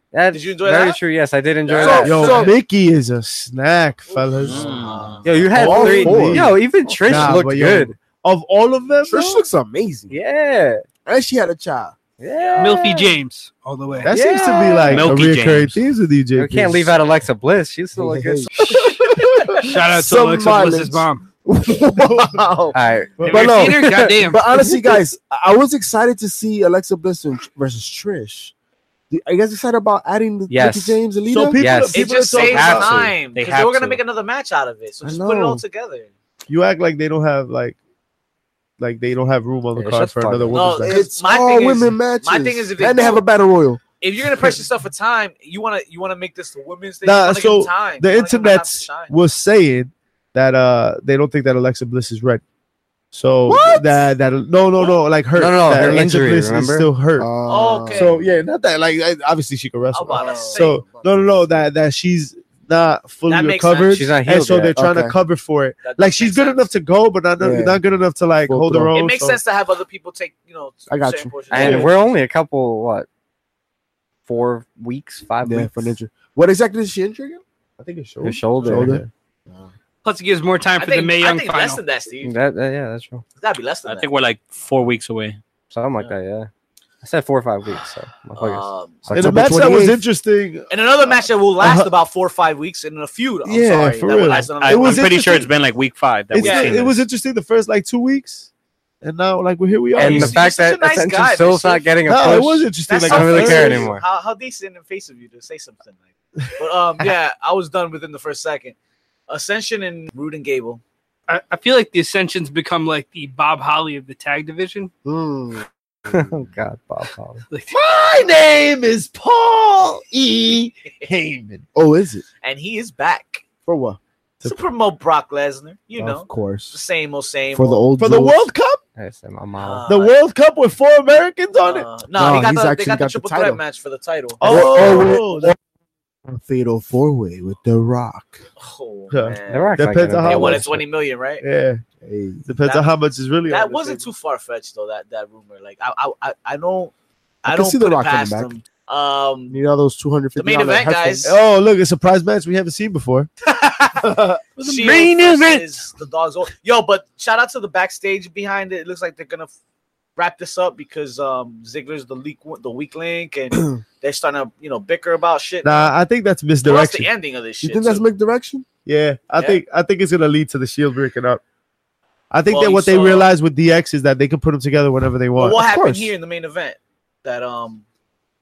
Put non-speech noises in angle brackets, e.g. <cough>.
That's did you enjoy very that? true. Yes, I did enjoy So- that. Yo, Yo, So- Mickey is a snack, fellas. Mm. yo, you had all three. four. Yo, even Trish Nah, looked but yo, good. Of all of them, Trish though, looks amazing. Yeah, And she had a child. yeah. Milfy James all the way. that seems to be Yeah. like Milky a recurring James. theme with you, We JP. can't leave out Alexa Bliss. She still look good. Shout out to Some Alexa mileage. Bliss's mom. wow. All right. But, Have you no. seen her? Goddamn. <laughs> But <laughs> honestly, guys, I I was excited to see Alexa Bliss and- versus Trish. Are you guys excited about adding the Yes. Mickey James and so Lita? people, Yes. It people just are saves talking have about- to. time They because they, have were gonna to. make another match out of it. So I just put it know. all together. You act like they don't have like, like they don't have room on the Yeah, card shut for the fuck another up. women's No, match. It's My all thing is- women matches. my thing is if they and they do- have a battle royal. If you're gonna press <laughs> yourself for time, you wanna you wanna make this the women's thing. Nah, you wanna so give them time. the You wanna give them time to internet shine. was saying that uh they don't think that Alexa Bliss is ready. So What? that that no no no like hurt No, no, no, that her Alexa injury, Bliss remember? is still hurt. Oh, okay. So yeah, not that like I- obviously she can I'm wrestle. about to So- say, So no no no that that she's not fully That makes recovered. sense. She's not And healed so yet. they're trying Okay. to cover for it. that Like does she's make good sense. enough to go, but not Yeah. not good enough to like Full hold her throw. own. It makes so- sense to have other people take you know. I got certain you. portions of And it. we're only a couple what, four weeks, five Yeah, weeks for Ninja. What exactly is she injured again? I think it's Her shoulder. shoulder. Shoulder. Plus, it gives more time I for think, the May I Young think less final. than that, Steve. That, that- yeah, that's true. That'd be less than I that. think we're like four weeks away. Something like that. Yeah, I said four or five weeks. So, motherfuckers. Um, It's And the October match that was 28th. interesting. and another match that will last Uh-huh. about four or five weeks in a feud. I'm Yeah, sorry, for that real. Will last another I, It one. was I'm pretty sure it's interesting. been like week five that It's, we've Yeah. seen it this. was interesting the first like two weeks, and now like we're here we are. and He's- the he's fact such a that nice Ascension guy, still's man. not getting a no, push. it was interesting. That's like I so don't really fair. care anymore. How, how decent and face of you to say something like that. But um, yeah, I was done within the first second. Ascension and Rude and Gable. I, I feel like the Ascension's become like the Bob Holly of the tag division. Mm. oh <laughs> God, Bob. Bob. Like, My name is Paul E. Heyman. Oh, is it? And he is back For what? to promote Brock Lesnar. You Of know, Uh, the course. same old same. For the old old. For the Joe. World Cup? I said my mom. The World Cup with four Americans on it? Uh, no, he No, he's got the, they actually got the got the triple title. threat match for the title. Oh, that- Fatal four way with The Rock. Oh, Yeah. man. They're acting Depends like on it. They how wanted much. twenty million, right? yeah. Hey. Depends That- on how much is really on That the wasn't table. too far fetched though. That that rumor, like I I I, I don't I I, can don't see put The it Rock coming past back. them. Um, Need all those two hundred fifty. The main event, guys. Oh, look, a surprise match we haven't seen before. Shield main versus event. The dogs. Yo, but shout out to the backstage behind it. It looks like they're gonna wrap this up because um Ziggler's the leak the weak <clears throat> link and they're starting to you know bicker about shit. Nah, I think that's Well, that's the misdirection. ending of this You shit. think that's too. misdirection? Yeah, I Yeah. think I think it's gonna lead to the Shield breaking up. I think Well, that you what they saw- realize with DX is that they can put them together whenever they But want. what Of happened course. here in the main event that um